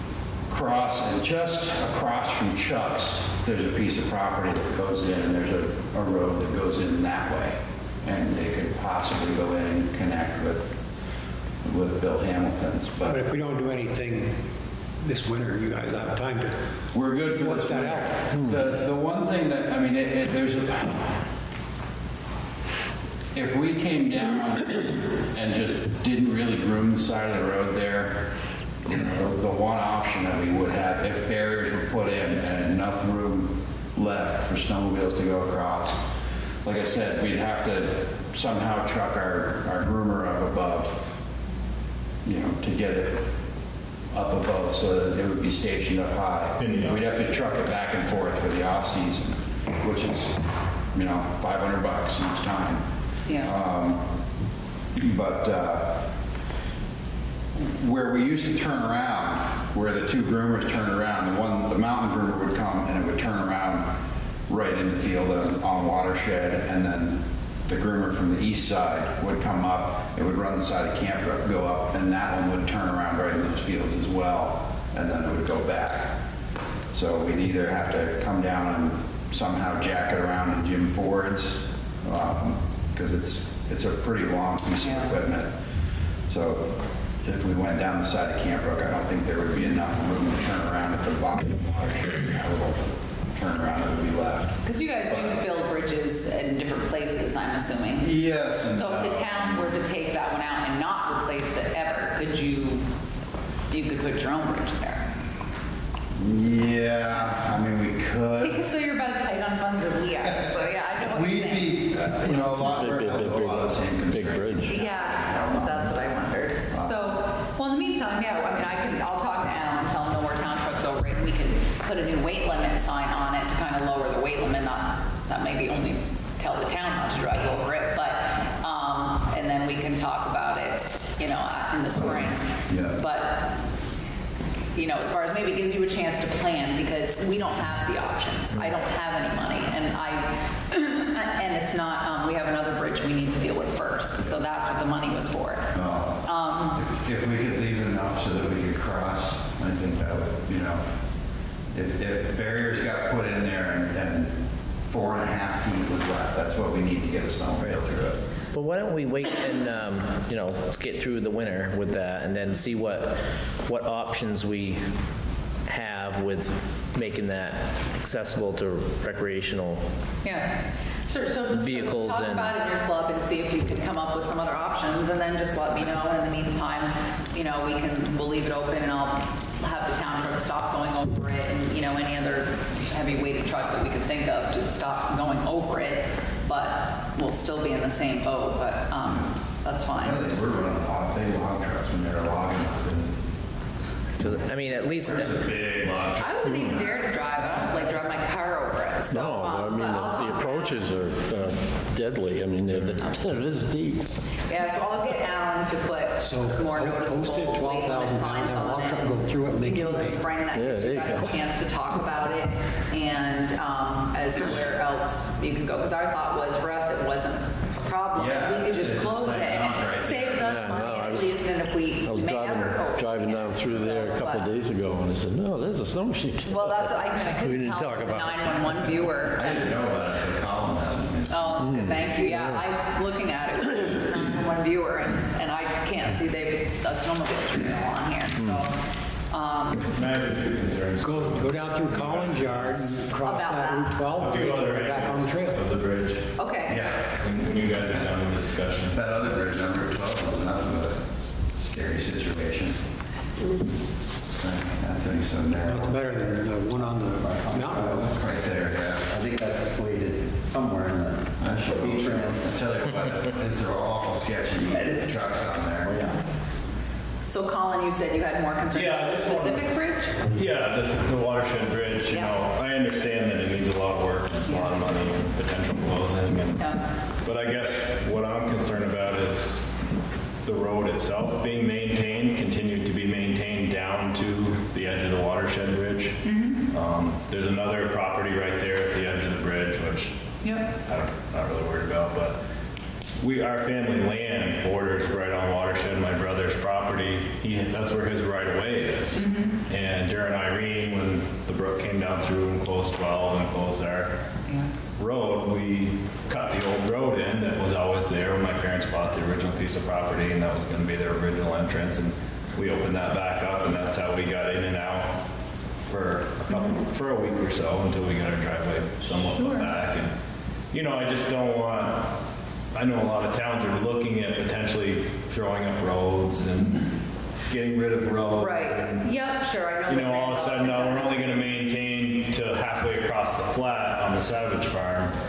cross, and just across from Chuck's, there's a piece of property that goes in, and there's a, a road that goes in that way. And they could possibly go in and connect with, with Bill Hamilton's, But but if we don't do anything this winter, you guys have time to, we're good for Work this that winter. Hmm. The, the one thing that, I mean, it, it, there's a, if we came down and just didn't really groom the side of the road there, you know, the, the one option that we would have, if barriers were put in and enough room left for snowmobiles to go across, like I said, we'd have to somehow truck our, our groomer up above, you know, to get it up above so that it would be stationed up high. In the We'd have to truck it back and forth for the off-season, which is, you know, 500 bucks each time. Yeah. Um, But uh, where we used to turn around, where the two groomers turned around, the one, the mountain groomer would come and it would turn around right in the field on on watershed, and then the groomer from the east side would come up, it would run the side of Camp go up, and that one would turn around right in those fields as well, and then it would go back. So we'd either have to come down and somehow jack it around in Jim Ford's, because um, it's, it's a pretty long piece of equipment. So if we went down the side of Camp Brook, I don't think there would be enough room to turn around at the bottom of the watershed, little turnaround that would be left. Because you guys do build bridges in different places, I'm assuming. Yes. and, So if the town were to take that one out and not replace it ever, could you, you could put your own bridge there? Yeah, I mean, we could. So you're about as tight on funds as we are, so yeah, I know what you're We'd saying. be, uh, you know, a lot, big, we're- big, big, a lot of the same big constraints. bridge. Yeah, that's what I wondered. So, well, in the meantime, yeah, I mean, I could, I'll talk to Alan and tell him no more town trucks over it. and We can put a new weight limit sign on it to kind of lower the weight limit, not, that maybe only tell the town not to drive over it, but, um, and then we can talk about it, you know, in the spring. Yeah. But, you know, as far as maybe it gives you a chance to plan, because we don't have the options. I don't have any money, and I, and it's not, um, we have another bridge we need to deal with first, so that's what the money was for. Uh, Um, If, if we could leave enough so that we could cross, I think that would, you know, if, if barriers got put in there and, and four and a half feet was left, that's what we need to get a snowmobile through it. But why don't we wait and, um, you know, get through the winter with that and then see what, what options we have with making that accessible to recreational. Yeah. Sure, so so Vehicles talk and- about it in your club and see if you can come up with some other options, and then just let me know. And in the meantime, you know, we can, we'll leave it open, and I'll have the town truck stop going over it, and, you know, any other heavy-weighted truck that we could think of to stop going over it, but we'll still be in the same boat, but um, that's fine. I think we're running log, big log trucks when they're logging, I mean, at least, big log. I wouldn't even dare to drive, I don't like drive my car over it, so. No, I um, mean, but I'll the- the talk approaches are uh, deadly. I mean, they're- they're deep. Yeah, so I'll get Alan to put So more po- noticeable post it, weight 12,000 limit signs pound, have a on log truck it. go through it and make Do it it in the spring, that Yeah, gives there you you guys go. a chance to talk about it and um, as to where else you can go. Because our thought was, for us, it wasn't a problem. Yeah, We could it's- just it's close like it and not right it saves us Yeah, money no, I at was- least, and if we I was may driving, ever open driving down through there a couple but- of days ago, and I said, no, there's a snow machine. Well, that's, I I We couldn't didn't tell talk the about it. 911 viewer. I didn't know about it, so Colin messaged me. That's Hmm. good, thank you, yeah, I'm looking at it with the 911 viewer, and, and I can't see they, the snowmobiles are still on here, Hmm. so, um, I have a few concerns. Go, go down through Collins Yard and cross that Route 12, A to few get other you back on the trail. Of the bridge, okay. Yeah, when when you guys are done with the discussion. that other bridge on Route 12 was enough of a scary situation. I think so narrow. That's better than the one on the mountain road. Right there, yeah. I think that's slated somewhere in the I should V-Trans. I tell you what, it's, it's awful sketchy trucks on there. So Colin, you said you had more concerns Yeah, about the I just wanna- specific bridge? Yeah, the, the watershed bridge, you Yeah. know, I understand that it needs a lot of work, and it's a lot of money and potential closing and, Yeah. but I guess what I'm concerned about is the road itself being maintained, continued to be maintained down to the edge of the watershed bridge. Um, There's another property right there at the edge of the bridge, which Yep. I don't, not really worried about, but we, our family land borders right on watershed, my brother's property, he, that's where his right of way is. Mm-hmm. And during Irene, when the brook came down through and closed 12 and closed our road, we cut the old road in that was always there when my parents bought the original piece of property, and that was gonna be their original entrance, and we opened that back up, and that's how we got in and out for a couple, mm-hmm. for a week or so until we got our driveway somewhat put back. And, you know, I just don't want, I know a lot of towns are looking at potentially throwing up roads and getting rid of roads. Right, and, yep, sure, I know. You that know, all of a sudden now, we're only gonna maintain to halfway across the flat on the Savage Farm,